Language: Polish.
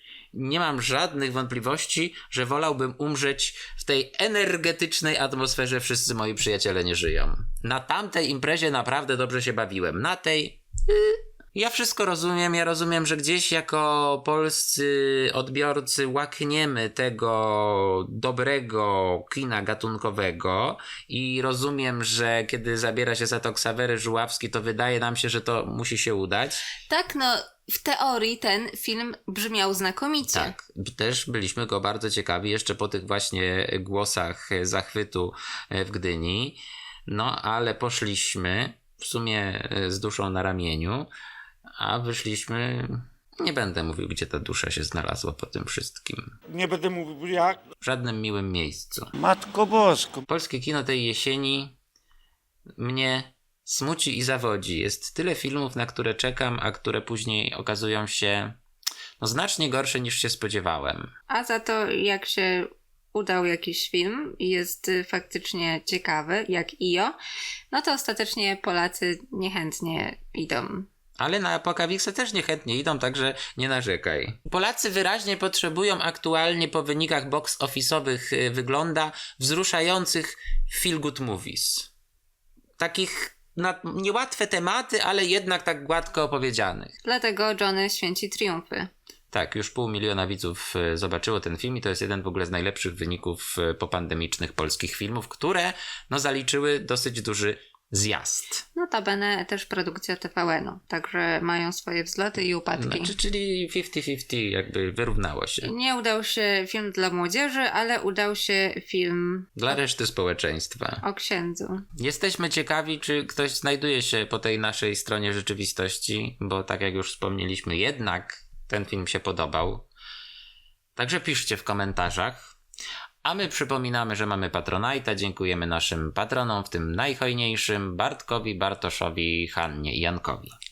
Nie mam żadnych wątpliwości, że wolałbym umrzeć w tej energetycznej atmosferze Wszyscy moi przyjaciele nie żyją. Na tamtej imprezie naprawdę dobrze się bawiłem. Na tej. Ja wszystko rozumiem. Ja rozumiem, że gdzieś jako polscy odbiorcy łakniemy tego dobrego kina gatunkowego i rozumiem, że kiedy zabiera się za to Ksawery Żuławski, to wydaje nam się, że to musi się udać. Tak, no w teorii ten film brzmiał znakomicie. Tak, też byliśmy go bardzo ciekawi jeszcze po tych właśnie głosach zachwytu e, w Gdyni. No, ale poszliśmy w sumie e, z duszą na ramieniu, a wyszliśmy. Nie będę mówił, gdzie ta dusza się znalazła po tym wszystkim. Nie będę mówił jak. W żadnym miłym miejscu. Matko Bosko. Polskie kino tej jesieni mnie smuci i zawodzi. Jest tyle filmów, na które czekam, a które później okazują się no, znacznie gorsze niż się spodziewałem. A za to, jak się udał jakiś film i jest y, faktycznie ciekawy, jak IO, no to ostatecznie Polacy niechętnie idą. Ale na Apokawiksę też niechętnie idą, także nie narzekaj. Polacy wyraźnie potrzebują aktualnie po wynikach box office'owych y, wygląda wzruszających feel good movies. Takich na niełatwe tematy, ale jednak tak gładko opowiedzianych. Dlatego Johnny święci triumfy. Tak, już pół miliona widzów e, zobaczyło ten film i to jest jeden w ogóle z najlepszych wyników e, popandemicznych polskich filmów, które no zaliczyły dosyć duży zjazd. Notabene też produkcja TVN-u, także mają swoje wzloty i upadki. Znaczy, czyli 50-50 jakby wyrównało się. Nie udał się film dla młodzieży, ale udał się film Dla reszty społeczeństwa. o księdzu. Jesteśmy ciekawi, czy ktoś znajduje się po tej naszej stronie rzeczywistości, bo tak jak już wspomnieliśmy, jednak ten film się podobał. Także piszcie w komentarzach. A my przypominamy, że mamy Patronite'a. Dziękujemy naszym patronom, w tym najhojniejszym Bartkowi, Bartoszowi, Hannie i Jankowi.